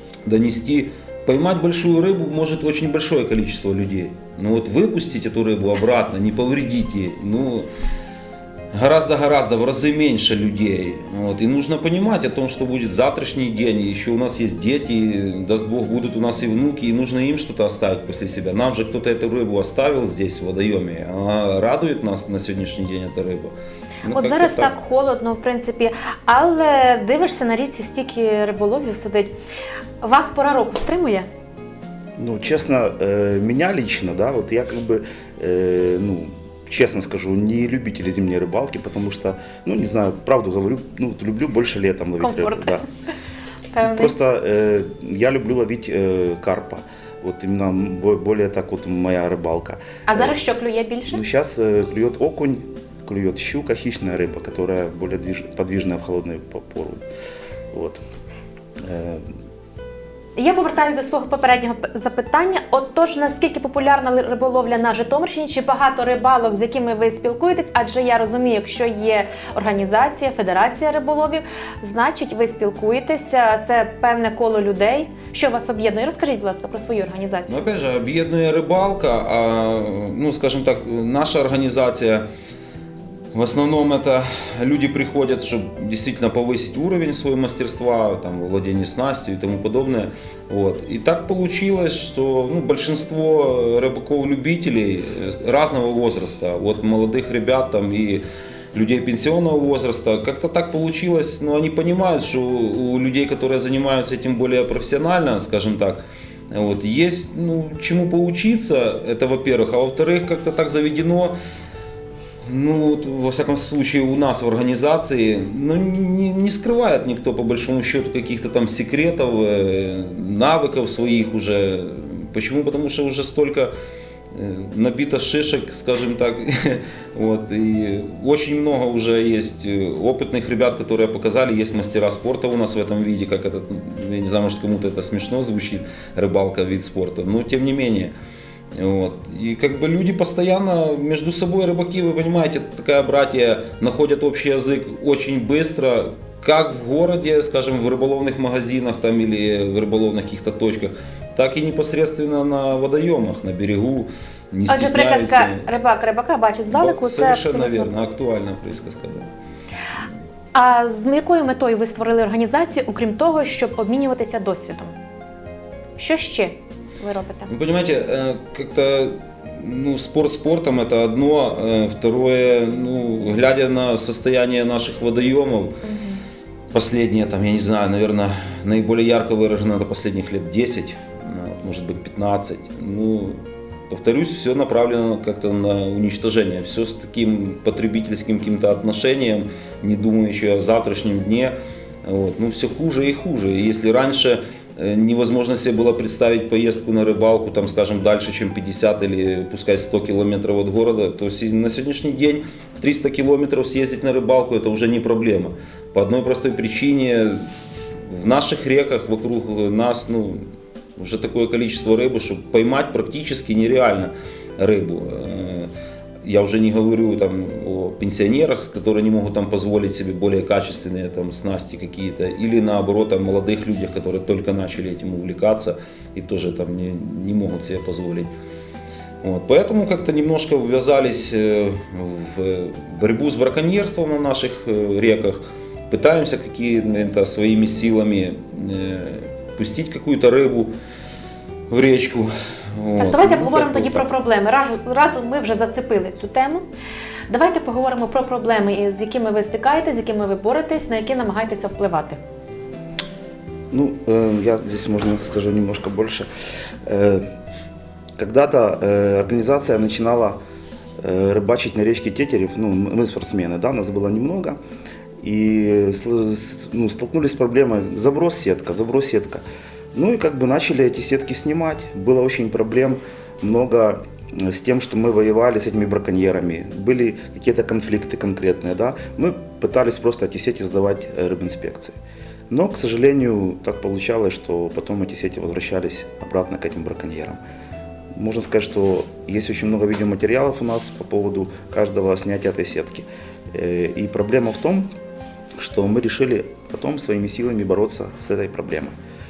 донести, Поймать большую рыбу может очень большое количество людей. Но вот выпустить эту рыбу обратно, не повредить ей, ну, гораздо-гораздо в разы меньше людей. Вот. И нужно понимать о том, что будет завтрашний день. Еще у нас есть дети, даст Бог, будут у нас и внуки, и нужно им что-то оставить после себя. Нам же кто-то эту рыбу оставил здесь, в водоеме. Она радует нас на сьогоднішній день эта риба. Ну, От зараз так. так холодно, в принципі, але дивишся на річці, стільки риболовів сидить. Вас пора року стримує? Ну, честно, е, меня лично, да, вот я как бы, е, ну, честно скажу, не любитель зимней рыбалки, потому что, ну, не знаю, правду говорю, ну, люблю больше летом ловить Комфорт. рыбу. Да. Просто э, я люблю ловить э, карпа. Вот именно более так вот моя рыбалка. А зараз э, що клює більше? Ну, сейчас э, клюет окунь, клюет щука, хищная рыба, которая более движ- подвижная в холодную пору. Вот. Э, я повертаюся до свого попереднього запитання. Отож, наскільки популярна риболовля на Житомирщині? Чи багато рибалок, з якими ви спілкуєтесь? Адже я розумію, якщо є організація, федерація риболовів, значить ви спілкуєтеся. Це певне коло людей. Що вас об'єднує? Розкажіть, будь ласка, про свою організацію. опять же, объединенная рыбалка, а, ну, скажем так, наша организация, в основном это люди приходят, чтобы действительно повысить уровень своего мастерства, там, владение снастью и тому подобное. Вот. И так получилось, что ну, большинство рыбаков-любителей э, разного возраста, от молодых ребят там, и людей пенсионного возраста. Как-то так получилось, но они понимают, что у людей, которые занимаются этим более профессионально, скажем так, вот, есть ну, чему поучиться, это во-первых, а во-вторых, как-то так заведено, Ну, во всяком случае, у нас в организации ну, не, не скрывает никто, по большому счету, каких-то там секретов, э, навыков своих уже. Почему? Потому что уже столько э, набито шишек, скажем так. вот, и очень много уже есть э, опытных ребят, которые показали, есть мастера спорта у нас в этом виде, как это я не знаю, может кому-то это смешно звучит, рыбалка, вид спорта, но тем не менее. Вот. И как бы люди постоянно между собой, рыбаки, вы понимаете, это такая братья, находят общий язык очень быстро, как в городе, скажем, в рыболовных магазинах там или в рыболовных каких-то точках, так и непосредственно на водоемах, на берегу. Не Отже, приказка рибак рибака бачить здалеку, це Совершенно абсолютно... верно, актуальна присказка. Да. А з якою метою ви створили організацію, окрім того, щоб обмінюватися досвідом? Що ще? вы робите? Вы ну, понимаете, э, как-то ну, спорт спортом это одно, э, второе, ну, глядя на состояние наших водоемов, угу. последние, там, я не знаю, наверное, наиболее ярко выражено до последних лет 10, может быть, 15, ну, повторюсь, все направлено как-то на уничтожение, все с таким потребительским каким-то отношением, не думаю еще о завтрашнем дне, Вот. Ну, все хуже и хуже. Если раньше э, невозможно себе было представить поездку на рыбалку, там, скажем, дальше, чем 50 или пускай 100 километров от города, то на сегодняшний день 300 километров съездить на рыбалку – это уже не проблема. По одной простой причине в наших реках вокруг э, нас ну, уже такое количество рыбы, что поймать практически нереально рыбу. Э, я уже не говорю там о пенсионерах, которые не могут там позволить себе более качественные там снасти какие-то, или наоборот о молодых людях, которые только начали этим увлекаться и тоже там не, не могут себе позволить. Вот. Поэтому как-то немножко ввязались е, в борьбу с браконьерством на наших е, реках, пытаемся какими-то своими силами е, пустить какую-то рыбу в речку. Так, давайте ну, поговоримо тоді про проблеми. Раз, раз ми вже зацепили цю тему. Давайте поговоримо про проблеми, е, з якими ви стикаєтесь, з якими ви боретесь, на які намагаєтеся впливати. Ну, э, я здесь, можно скажу, немножко больше. Э, е, Когда-то э, организация начинала э, рыбачить на речке Тетерев, ну, мы спортсмены, да, нас было немного, и ну, столкнулись с проблемой заброс сетка, заброс сетка. Ну и как бы начали эти сетки снимать. Было очень проблем, много э, с тем, что мы воевали с этими браконьерами. Были какие-то конфликты конкретные, да. Мы пытались просто эти сети сдавать э, рыбинспекции. Но, к сожалению, так получалось, что потом эти сети возвращались обратно к этим браконьерам. Можно сказать, что есть очень много видеоматериалов у нас по поводу каждого снятия этой сетки. Э, И проблема в том, что мы решили потом своими силами бороться с этой проблемой.